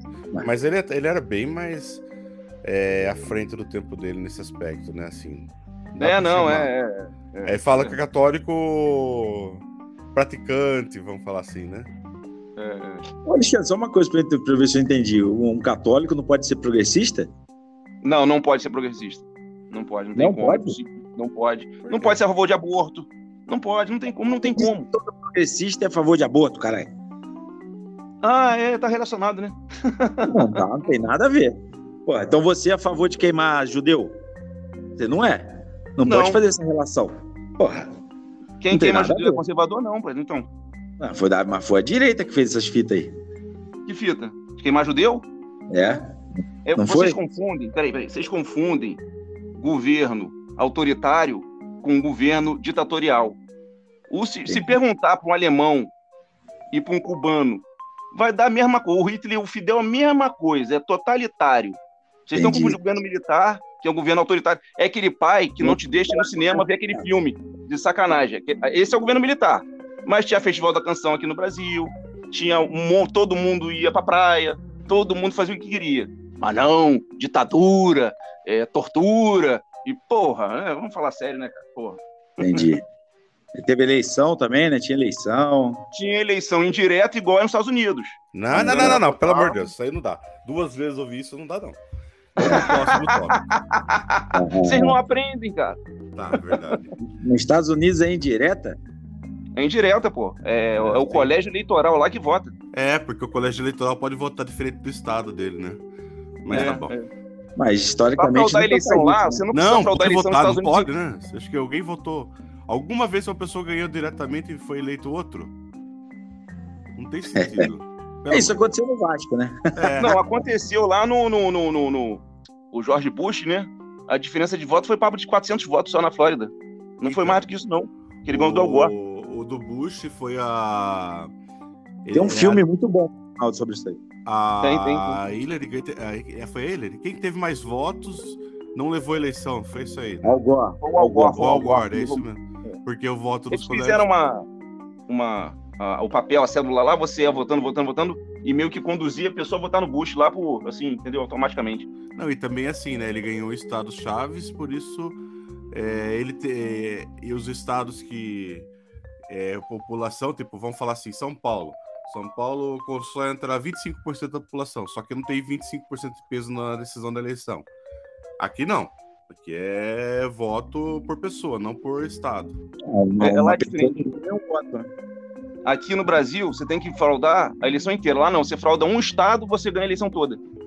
Mas ele, ele era bem mais é, à frente do tempo dele nesse aspecto, né? Assim. É, não, é. é, Aí fala que é católico praticante, vamos falar assim, né? Ô, Alexandre, só uma coisa eu ver se eu entendi. Um católico não pode ser progressista? Não, não pode ser progressista. Não pode, não tem Não como. pode? Não pode. Não pode ser a favor de aborto. Não pode, não tem como, não tem como. Progressista é a favor de aborto, caralho. Ah, é, tá relacionado, né? Não, tá, não tem nada a ver. Pô, então você é a favor de queimar judeu? Você não é? Não, Não. pode fazer essa relação. Porra. Quem queima judeu é conservador, não, pai. Então, Ah, foi da, mas foi a direita que fez essas fitas aí. que fita? De queimar judeu? É? É, Não vocês foi? confundem, peraí, peraí, vocês confundem governo autoritário com governo ditatorial. O, se, se perguntar para um alemão e para um cubano, vai dar a mesma coisa. O Hitler e o Fidel a mesma coisa, é totalitário. Vocês estão confundindo o governo militar, que é um governo autoritário. É aquele pai que não te deixa no cinema ver aquele filme de sacanagem. Esse é o governo militar. Mas tinha Festival da Canção aqui no Brasil, tinha um, todo mundo ia pra praia, todo mundo fazia o que queria. Mas não, ditadura, é, tortura, e porra, né? vamos falar sério, né, cara? Porra. Entendi. Teve eleição também, né? Tinha eleição. Tinha eleição indireta igual nos Estados Unidos. Não, não, não, não, não, pelo amor de Deus, isso aí não dá. Duas vezes ouvir isso não dá, não. Vocês não aprendem, cara. Tá, verdade. Nos Estados Unidos é indireta? É indireta, pô. É, é o colégio eleitoral lá que vota. É, porque o colégio eleitoral pode votar diferente do estado dele, né? Mas É, tá bom. é. Mas historicamente. Pra fraudar a eleição lá, isso, você não Não, precisa fraudar a pode eleição nos votar, não Estados Unidos. pode, né? Acha que alguém votou. Alguma vez uma pessoa ganhou diretamente e foi eleito outro? Não tem sentido. Pelo É, isso amor- aconteceu no Vasco, né? É, Não, aconteceu lá no, no, no, no- no- o George Bush, né? A diferença de voto foi papo de 400 votos só na Flórida. Não foi mais do que isso, não. Que ele ganhou do Al Gore. O, do Bush foi a. Tem um ele- filme muito bom sobre isso aí. A, Tem, tem, a Hillary. a- é, foi a Hillary? Quem teve mais votos não levou a eleição. Foi isso aí. Né? Al Gore. O Al Gore. O Al Gore, é isso mesmo. Porque o voto dos Eles fizeram uma, uma, a- o papel, a cédula lá, você ia votando, votando, votando, e meio que conduzia a pessoa a votar no Bush lá por, assim, entendeu? Automaticamente. Não, e também assim, né? Ele ganhou estados chaves, por isso é, ele te- e os estados que é, população, tipo, vamos falar assim, São Paulo. São Paulo concentra 25% da população, só que não tem 25% de peso na decisão da eleição. Aqui não. Aqui é voto por pessoa, não por estado. É, Uma lá é diferente. que ganhou um voto, né? Aqui no Brasil, você tem que fraudar a eleição inteira. Lá não, você frauda um estado, você ganha a eleição toda.